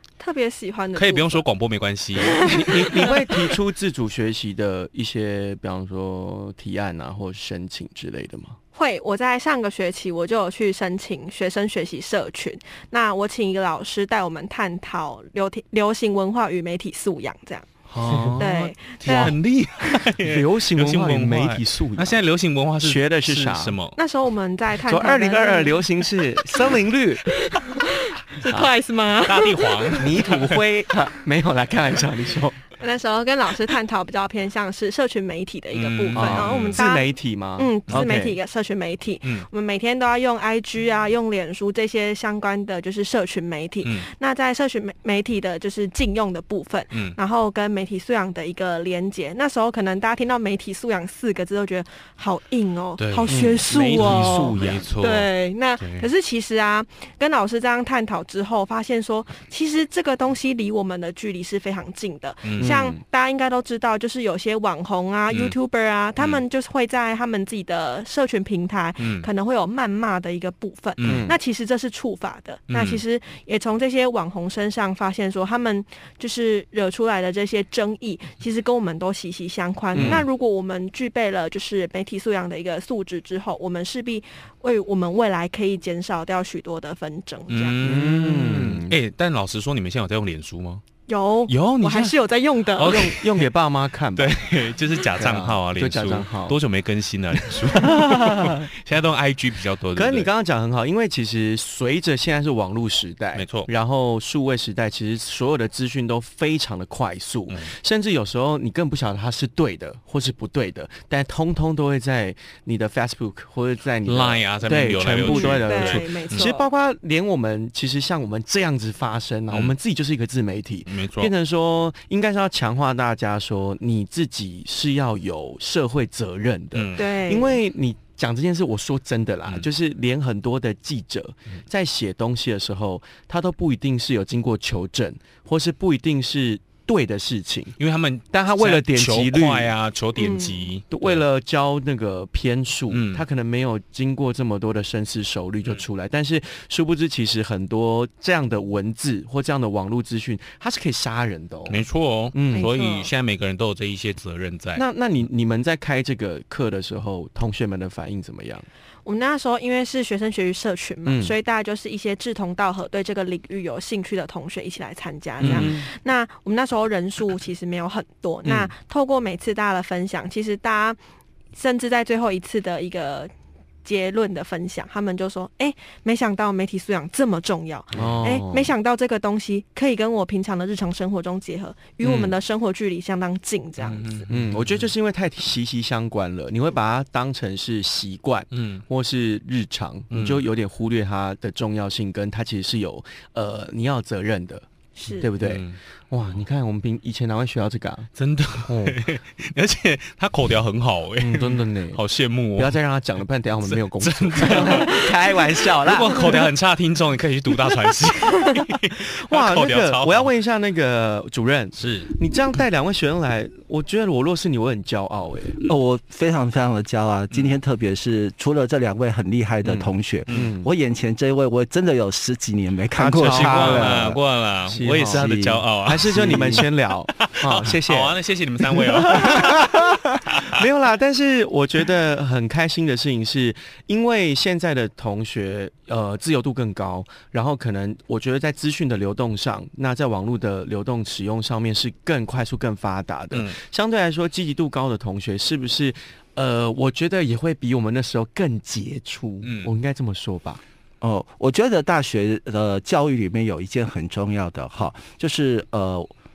特别喜欢的，可以不用说。广播没关 系，你你会提出自主学习的一些，比方说提案啊，或申请之类的吗？会，我在上个学期我就有去申请学生学习社群。那我请一个老师带我们探讨流体流行文化与媒体素养，这样。哦，对，哇，那很厉害耶。流行文流行化文与化媒体素养。那现在流行文化是学的是啥什么？那时候我们在探说讨二零二二流流行 是森林绿、 是 Twice 吗？大地黄， 泥土灰，啊没有啦，开玩笑。你说那时候跟老师探讨比较偏向是社群媒体的一个部分，嗯哦然后我们自大家媒体吗？嗯自媒体 OK。跟社群媒体。嗯我们每天都要用 IG 啊，用脸书这些相关的就是社群媒体。嗯那在社群媒媒体的就是禁用的部分， 嗯，然后跟媒体素养的一个连接。那时候可能大家听到媒体素养四个字都觉得好硬哦对，嗯好学术媒体哦。素养没错，对，那对可是其实啊，跟老师这样探讨之后，发现说，嗯其实这个东西离我们的距离是非常近的。嗯像大家应该都知道，就是有些网红啊、嗯 YouTuber 啊，他们就是会在他们自己的社群平台，嗯可能会有谩骂的一个部分。嗯那其实这是触法的。嗯那其实也从这些网红身上发现说，他们就是惹出来的这些争议，其实跟我们都息息相关。嗯那如果我们具备了就是媒体素养的一个素质之后，我们势必为我们未来可以减少掉许多的纷争。这样、嗯，哎、嗯但老实说，你们现在有在用脸书吗？有有你我还现在是有在用的。哦用用给爸妈看吧。对，就是假账号啊，对啊脸、就假书账号多久没更新了？脸 书现在都用 IG 比较多。可是你对不对刚刚讲很好，因为其实随着现在是网络时代，没错然后数位时代，其实所有的资讯都非常的快速，嗯甚至有时候你更不晓得它是对的或是不对的，但通通都会在你的 Facebook 或者在你的 Line 啊，在对那边流来全部流去都会，流对出。没错。其实包括连我们，其实像我们这样子发声啊，嗯我们自己就是一个自媒体，没错变。成说应该是要强化大家说你自己是要有社会责任的，嗯，对，因为你讲这件事，我说真的啦，嗯就是连很多的记者在写东西的时候，他都不一定是有经过求证，或是不一定是。对的事情，因为他们但他为了点击率求快啊，求点击，都为了教那个篇数，嗯他可能没有经过这么多的深思熟虑就出来。但是殊不知，其实很多这样的文字或这样的网络资讯，它是可以杀人的哦。没错哦。嗯没所以错现在每个人都有这一些责任在。那那你你们在开这个课的时候，同学们的反应怎么样？我们那时候因为是学生学习社群嘛，嗯所以大家就是一些志同道合、对这个领域有兴趣的同学一起来参加这样。嗯那我们那时候人数其实没有很多，那透过每次大家的分享，其实大家甚至在最后一次的一个。结论的分享，他们就说：“哎、没想到媒体素养这么重要，哦哎、没想到这个东西可以跟我平常的日常生活中结合，与我们的生活距离相当近，这样子。嗯，我觉得就是因为太息息相关了，你会把它当成是习惯。嗯，或是日常，嗯你就有点忽略它的重要性，跟它其实是有呃你要有责任的，是对不对？嗯哇，你看我们平以前哪会学到这个 啊？真的，哦，而且他口条很好哎，嗯，真的呢，好羡慕不要哦。再让他讲了，不然等一下我们没有工作。 开玩笑如啦，果口条很差的听众，你可以去读大传 系。哇，口那条超个好我要问一下那个主任，是你这样带两位学生来，我觉得我若是你，我会很骄傲哎、哦，我非常非常的骄傲。今天特别是除了这两位很厉害的同学，嗯，我眼前这一位，我真的有十几年没看过他习超他惯了，了。惯了，我也是他的骄傲啊还。是就你们先 聊，好，谢谢。好啊，那谢谢你们三位 哦。没有啦，但是我觉得很开心的事情是，因为现在的同学呃自由度更高，然后可能我觉得在资讯的流动上，那在网络的流动使用上面是更快速、更发达的。嗯相对来说，积极度高的同学是不是？呃，我觉得也会比我们那时候更杰出，嗯我应该这么说吧。哦，我觉得大学的教育里面有一件很重要的哈，就是呃。